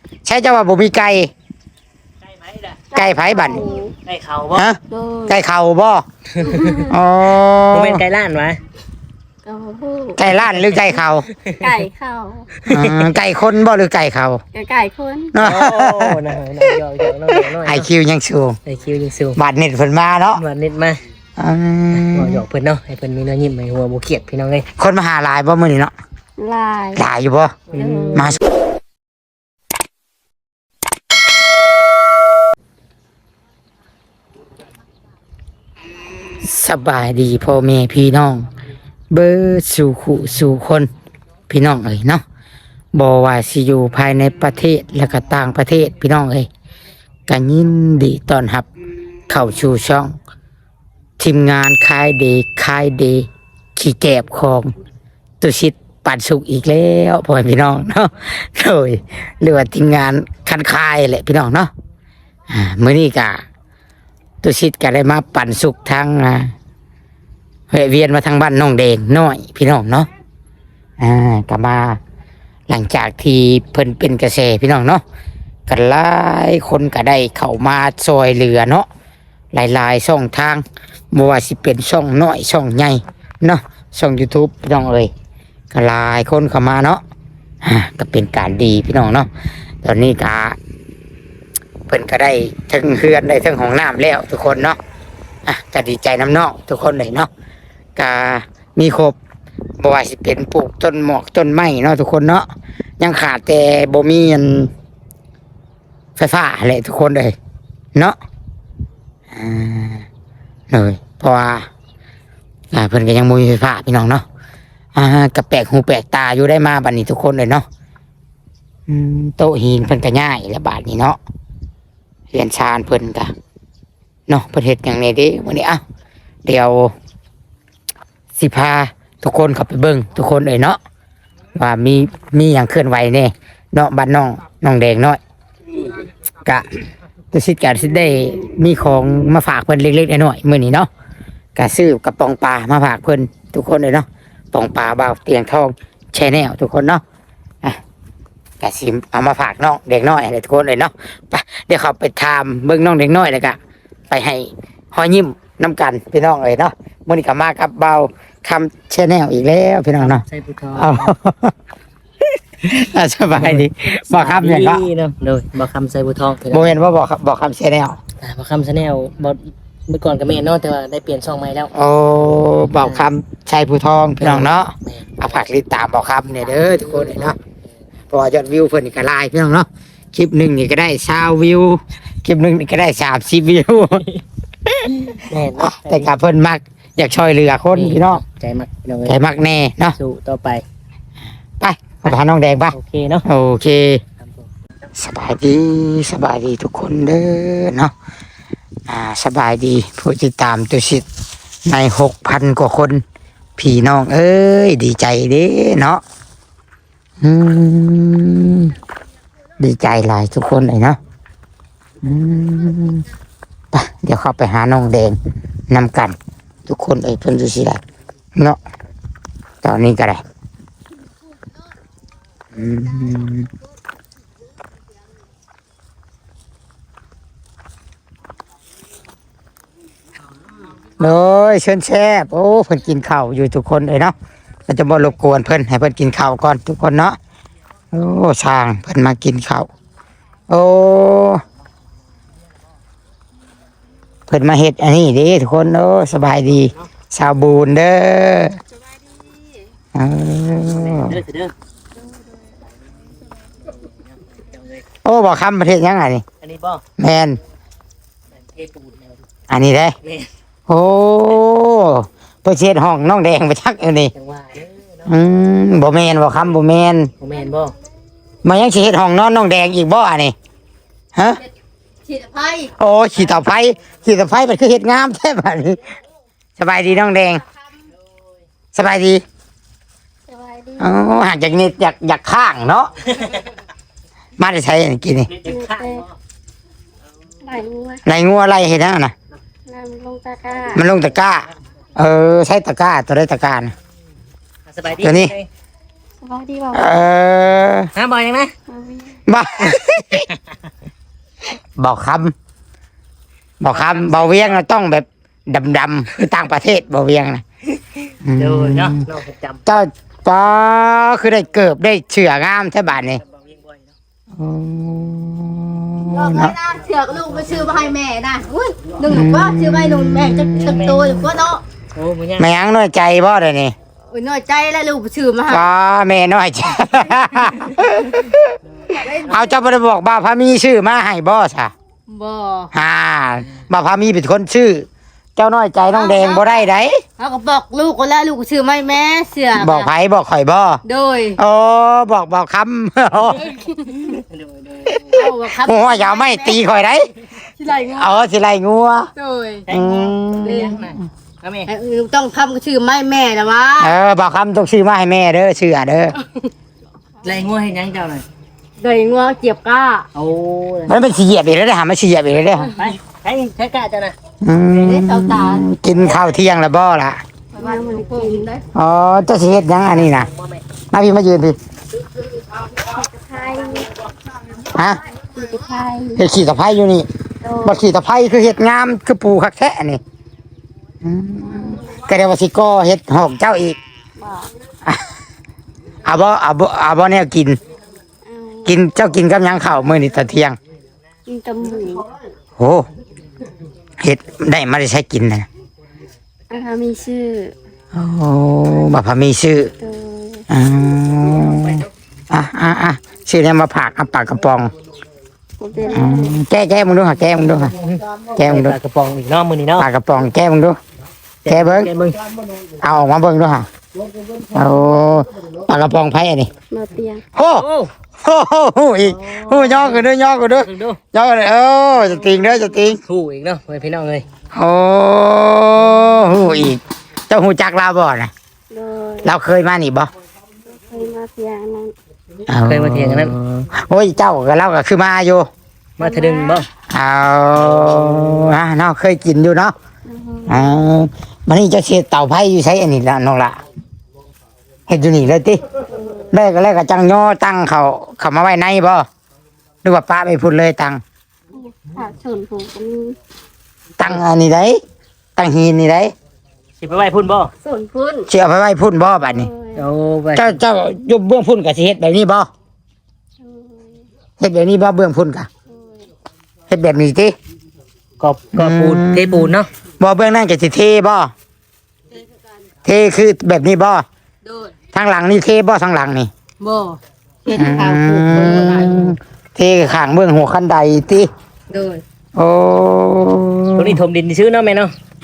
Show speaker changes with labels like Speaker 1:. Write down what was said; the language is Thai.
Speaker 1: ใช่เจ้าว่าบ่มีไก่
Speaker 2: ใกล้ไหมล่ะ
Speaker 1: ไก่ไผบั่น
Speaker 2: ใกล้เขาบ่
Speaker 1: ฮะ
Speaker 3: โดย
Speaker 1: ไก่เข่าบ่อ๋อ
Speaker 2: บ่แม่นไกลล้านวะ
Speaker 3: กระพู้
Speaker 1: ไก่ล้านหรือไก่เข่า
Speaker 3: ไก่เข้า
Speaker 1: อ่าไก่คนบ่หรือไก่เข่า
Speaker 3: ไก่ไก่คน
Speaker 2: โอ้น่าน่ายอกๆน้องเด็กน้อย
Speaker 1: ไอคิวยังสูง
Speaker 2: ไอคิวยิงสูง
Speaker 1: บาดเน็ตเพิ่นมาเนาะ
Speaker 2: หวานนิดมา
Speaker 1: อืม
Speaker 2: บ่หยอกเพิ่นเนาะให้เพิ่นมีเนื้อยิ้มให้หัวบ่เครียดพี่น้องเอ้ย
Speaker 1: คนมาหาหลายบ่มื้อนี้เนาะ
Speaker 3: ลาย
Speaker 1: หลายอยู่บ่
Speaker 3: โดย
Speaker 1: มาสบายดีพ่อแม่พี่น้อง เบิดสู่ขุสู่คน พี่น้องเอ้ยเนาะบ่ว่าสิอยู่ภายในประเทศและก็ต่างประเทศพี่น้องเอ้ยก็ยินดีต้อนรับ เข้าสู่ช่อง ทีมงานคายเดคายเด ขี่แกบของตุชิต ปันสุกอีกแล้วพ่อแม่พี่น้องเนาะโดยเรียกว่าทีมงานคันคายแหละพี่น้องเนาะอ่ามื้อนี้ก็ตุชิตก็ได้มาปั่นสุกทางอ่าแวะเวียนมาทางบ้านน้องแดงน้อยพี่น้องเนาะอ่าก็มาหลังจากที่เพิ่นเป็นกระแสพี่น้องเนาะกันหลายคนก็ได้เข้ามาซอยเหลือเนาะหลายๆช่องทางบ่ว่าสิเป็นช่องน้อยช่องใหญ่เนาะช่อง YouTube พี่น้องเอ้ย ก็หลายคนเข้ามาเนาะก็เป็นการดีพี่น้องเนาะตอนนี้ก็เพิ่นก็ได้ถึงเฮือนได้ถึงห้องน้ำแล้ว ทุกคนเนาะอะก็ดีใจน้ำนองทุกคนเลยเนาะก็มีครบบ่ว่าสิเป็นปลูกต้นหมอกต้นไม้เนาะทุกคนเนาะยังขาดแต่บ่มีอันไฟฟ้าแหละทุกคนเลยเนาะอ่าเลยเพราะว่าอ่าเพิ่นก็ยังบ่มีไฟฟ้าพี่น้องเนาะ อ่ากระแปลกหูแปลกตาอยู่ได้มาบัดนี้ทุกคนเลยเนาะอืมโต๊ะหินเพิ่นก็ง่ายและบาดนี้เนาะเรียนชานเพิ่นก็เนาะเพิ่นเฮ็ดหยังไงเด้วันนี้อะเดี๋ยวสิพาทุกคนข้าไปเบิ่งทุกคนเลยเนาะว่ามีมีหยังเคลื่อนไหวแน่เนาะบ้านน้องน้องแดงน้อยกะตัวสิทธิ์การสิได้มีของมาฝากเพิ่นเล็กๆน้อยๆมื้อนี้เนาะกะซื้อกระป๋องปลามาฝากเพิ่นทุกคนเลยเนาะ ปองปลาบ่าวเตียงทองแชแนลทุกคนเนาะอะกะสิเอามาฝากน้องเด็กน้อยเลยทุกคนเลยเนาะไปเดี๋ยวเขาไปทามเบิ่งน้องเด็กน้อยเลยกะไปให้หอยยิ้มน้ำกันพี่น้องเลยเนาะมื้อนี้ก็มากับเบาคำแชแนลอีกแล้วพี่น้องเนาะ
Speaker 2: ใส่ผู้ทอง
Speaker 1: เอาอะสบายดีบอกคำอย่างก็
Speaker 2: เนาะโดยบ่คำใส่ผู้ทองพี่
Speaker 1: โม
Speaker 2: น้อง
Speaker 1: เมนว่าบอกครับบอกคำแชแนล
Speaker 2: อ่าบ่คำชาแนลบ่ เมื่อก่อนก็แม่นเนาะแต่ว่าได้เปลี่ยนช่องใหม่แล้ว
Speaker 1: โอ้บอกคำชัยผู้ทองพี่น้องเนาะ
Speaker 2: แม่น
Speaker 1: เอาผักติดตามบอกคำเนี่ยเด้อทุกคนเลยเนาะเพราะว่ายอดวิวเพิ่นนี่ก็หลายพี่น้องเนาะคลิปหนึ่งนี่ก็ได้ชาววิวคลิปหนึ่งนี่ก็ได้สามสิบวิว
Speaker 2: แม่นเนาะ
Speaker 1: แต่กับเพิ่นมักอยากช่วยเหลือคนพี่น้อง
Speaker 2: ใจมักพี่น้องเอ้
Speaker 1: ใจ
Speaker 2: ย
Speaker 1: มักแน่เนาะ
Speaker 2: สู้ต่อไป
Speaker 1: ไปไปหาน้องแดงปะ
Speaker 2: โอเคเนาะ
Speaker 1: โอเค
Speaker 2: ครับผม
Speaker 1: สบายดีสบายดีทุกคนเด้อเนาะ อ่าสบายดีผู้ติดตามตัวสิทธิ์ในหกพันกว่าคนพี่น้อง เอ้ย ดีใจเด้เนาะอืมดีใจหลายทุกคนเลยเนาะอืมไปเดี๋ยวเข้าไปหาน้องแดงนำกัน ทุกคนเอ้ยเพิ่นดูสิได้เนาะตอนนี้ก็ได้อืม เลยเชิญแช่บโอ้เพิ่นกินข้าวอยู่ทุกคนเลยเนาะเราจะบ่รบกวนเพิ่นให้เพิ่นกินข้าวก่อนทุกคนเนาะโอ้ช่างเพิ่นมากินข้าวโอ้เพิ่นมาเฮ็ดอันนี้เด้ทุกคนโอ้สบายดีชาวบูนเด้อเออ
Speaker 2: เด้อเด้อ
Speaker 1: โอ้บอกคำประเทศยังไงนี่
Speaker 2: อันนี้บ่
Speaker 1: แมน
Speaker 2: เทปูนเนี่ย
Speaker 1: อันนี้เด้
Speaker 2: แม่น
Speaker 1: โอ้เพิ่นเช็ดห้องน้องแดงไปชักอยู่นี่
Speaker 2: จังว่าเด้อเนาะ
Speaker 1: อืมบ่แมนบ่คำบ่แมน
Speaker 2: บ่แม่นบ่
Speaker 1: มายังสิเฮ็ดห้องนอนน้องแดงอีกบ่อันนี้ฮะ
Speaker 3: ฉีดไฟ
Speaker 1: โอ้ขีดเตาไฟขีดเตาไฟมันคือเฮ็ดงามแท้บัดนี้ สบายดีน้องแดง สบายดี
Speaker 3: สบายดี
Speaker 1: อ๋อหากจากนิดอยากอยากข้างเนาะมาได้ใช้อันนี้กินนี่
Speaker 2: นี่จะข้างบ่
Speaker 3: ไหลงัว
Speaker 1: ไรงัวไรเฮ็ดนั่นน่ะ
Speaker 3: น้ำลงตะกร้า
Speaker 1: มันลงตะกร้า เออใช้ตะกร้าตัวได้ตะกร้านะ
Speaker 2: สบายดี
Speaker 1: ตัวนี้
Speaker 3: สสบายดีเปล่า
Speaker 1: เออ
Speaker 2: ฮะบอกยังนะ
Speaker 3: มาวิ่ง
Speaker 1: บ่ บอกคำบอกคำเบาเวียงน่ะต้องแบบดำๆคือต่างประเทศเบาเวียงนะอืม
Speaker 2: ดูเนาะน้องประจำ
Speaker 1: เจ้าป้าคือได้เกิบได้เชื่องามใช่บาทนี่
Speaker 2: บอกยิ่งบ่อยเนาะ
Speaker 1: โอ้
Speaker 4: บอก เลยนะเชือกลูกไปซื้อมาให้แม่นะอุ้ยหนึ่งว่าซื้อมาให้หนุ่มแม่จะจะโตอยู่ก็เนาะ
Speaker 2: โอ้มันยัง
Speaker 1: แม่ยังน้อยใจบ่เดี๋ยวนี้
Speaker 4: อุ้ยน้อยใจแล้วลูกไปซื้อมาให้
Speaker 1: ป้าแม่น้อยใจเอาเจ้าบ่ได้บอกบ่าวพามีชื่อมาให้บ่ซะ
Speaker 4: บ่
Speaker 1: ฮ่าบ่าวพามีเป็นคนชื่อ เจ้าน้อยใจน้องแดงบ่ได้ได
Speaker 4: เขาก็บอกลูกก็แล้วลูกก็ซื้อมาให้แม่เสือ
Speaker 1: บอกไผบอกข่อยบ่
Speaker 4: โดย
Speaker 1: โอ้บอกบอกคำ
Speaker 2: ดูดู
Speaker 4: เอาบอกครับ
Speaker 1: โอ้ยอย่าไม่ตีข่อยได้
Speaker 4: ที่ไรเงี้ย
Speaker 1: เอาสิไล่งัว
Speaker 4: โดย
Speaker 2: แต่งงานเลี้ยงนะเอาแม่
Speaker 4: ไอ้ลูกต้องทำก็ซื้อมาให้แม่นะวะ
Speaker 1: เออบอกคำต้องชื่อมาให้แม่เด้อชื่อเด้อ
Speaker 2: แรงงัวให้ยังเจ้าหน่อย
Speaker 4: โดยงัวเจียบก้า
Speaker 2: โอ้
Speaker 1: มันเป็นสีเหยียบอีกแล้วเด้อหามาสีเหยียบอีกแล้วเด้อ
Speaker 2: ไปใช้ใช้กะเจ้านะ
Speaker 1: อืม
Speaker 4: เด็กเต่าตา
Speaker 1: กินข้าวเที่ยงแล้วบ่ล่ะ
Speaker 4: บ้านมันกินได้
Speaker 1: อ๋อเจ้าสิเฮ็ดหยังอันนี้น่ะ
Speaker 2: บ่แม่
Speaker 1: มาพี่มายืนพี่
Speaker 3: ไทย
Speaker 1: ฮะ
Speaker 3: อยู่ไทย
Speaker 1: เฮ็ดขี่ตะไคร้อยู่นี่
Speaker 3: โด
Speaker 1: บ่ขี่ตะไคร้คือเฮ็ดงามคือปูคักแท้นี่อืมก็เดี๋ยวว่าสิก่อเฮ็ดหอกเจ้าอีก
Speaker 3: บอก
Speaker 1: เอาบ่เอาบ่เอาบ่แนวกิน
Speaker 3: เอา
Speaker 1: กินเจ้ากินกับหยังข้าวมื้อนี้ตอนเที่ยง
Speaker 3: กินตำหมู
Speaker 1: โห เฮ็ดได้มาได้ใช้กินนะ
Speaker 3: อาหารมีชื่อ
Speaker 1: โอ้บ่พามีชื่อ
Speaker 3: โดย
Speaker 1: อ๋ออะอะอะชื่อเนี่ยมาผากเอาปากกระป๋อง
Speaker 3: ผมเป็น
Speaker 1: อืมแก้แก้มึงดูค่ะแก้มึงดูค่ะแก้มึงดู
Speaker 2: ปลากระป๋องอีกเนาะมื้อนี้เนาะ
Speaker 1: ปากกระป๋องแก้มึงดูแกเบิ่ง
Speaker 2: แกเบิ่ง
Speaker 1: เอาออกมาเบิ่งดูค่ะ เอาปากกระป๋องไผ่อันนี้
Speaker 3: มาเตียง
Speaker 1: โอ้
Speaker 2: โอ้
Speaker 1: โหโหโหอีกโอ้ย่อกันด้วยย่อกันด้วย
Speaker 2: ถึงดู
Speaker 1: ย่อกันเลยเออจะติงเด้อจะติง
Speaker 2: ถูกอีกเนาะเพื่อนพี่น้องเลย
Speaker 1: โอ้โหอีกเจ้าหูจักลาบ่นะ
Speaker 3: โดย
Speaker 1: เราเคยมานี่บ่
Speaker 3: เคยมาเตียงนั้น
Speaker 2: เคยมาเถียงกันนั้น
Speaker 1: โอ้ยเจ้ากับเราก็คือมาอยู่
Speaker 2: มาทะดึงบ่
Speaker 1: เอาอะเนาะเคยกินอยู่เนาะอ่ามันนี่จะเสียเต่าไผ่อยู่ใช้อันนี้ละน้องละ เห็ดอยู่นี่เลยติแรกก็แรกก็จังย่อตั้งเขาเขามาไว้ในบ่หรือว่าป้าไปพูดเลยตั้ง
Speaker 3: ผักชนผมก็มี
Speaker 1: ตั้งอันนี้ได้ตั้งหินนี่ได้
Speaker 2: สิไปไหว้พุ่นบ่
Speaker 3: ส่วนพุ่น
Speaker 1: เชื่อไปไว้พุ่นบ่บัดนี้
Speaker 3: โดย
Speaker 2: โอ้ไป
Speaker 1: เจ้าเจ้าอยู่เบื้องพุ่นกับสิเฮ็ดแบบนี้บ่เฮ็ดแบบนี้บ่เบื้องพุ่นกะเฮ็ดแบบนี้ติ
Speaker 2: กอบกอบปูนเทปูนเนาะ
Speaker 1: บ่เบื้องนั่นก็สิเทบ่เทคือแบบนี้บ่
Speaker 4: โดย
Speaker 1: ทางหลังนี่เทบ่ทางหลังนี่
Speaker 4: บ่เห็นข่าวปลูกเบอร์อะไร
Speaker 1: เทข้างเบื้องหัวคันใดติ
Speaker 4: โดย
Speaker 1: โอ้
Speaker 2: ตรงนี้ถมดินซื้อเนาะแม่เนาะ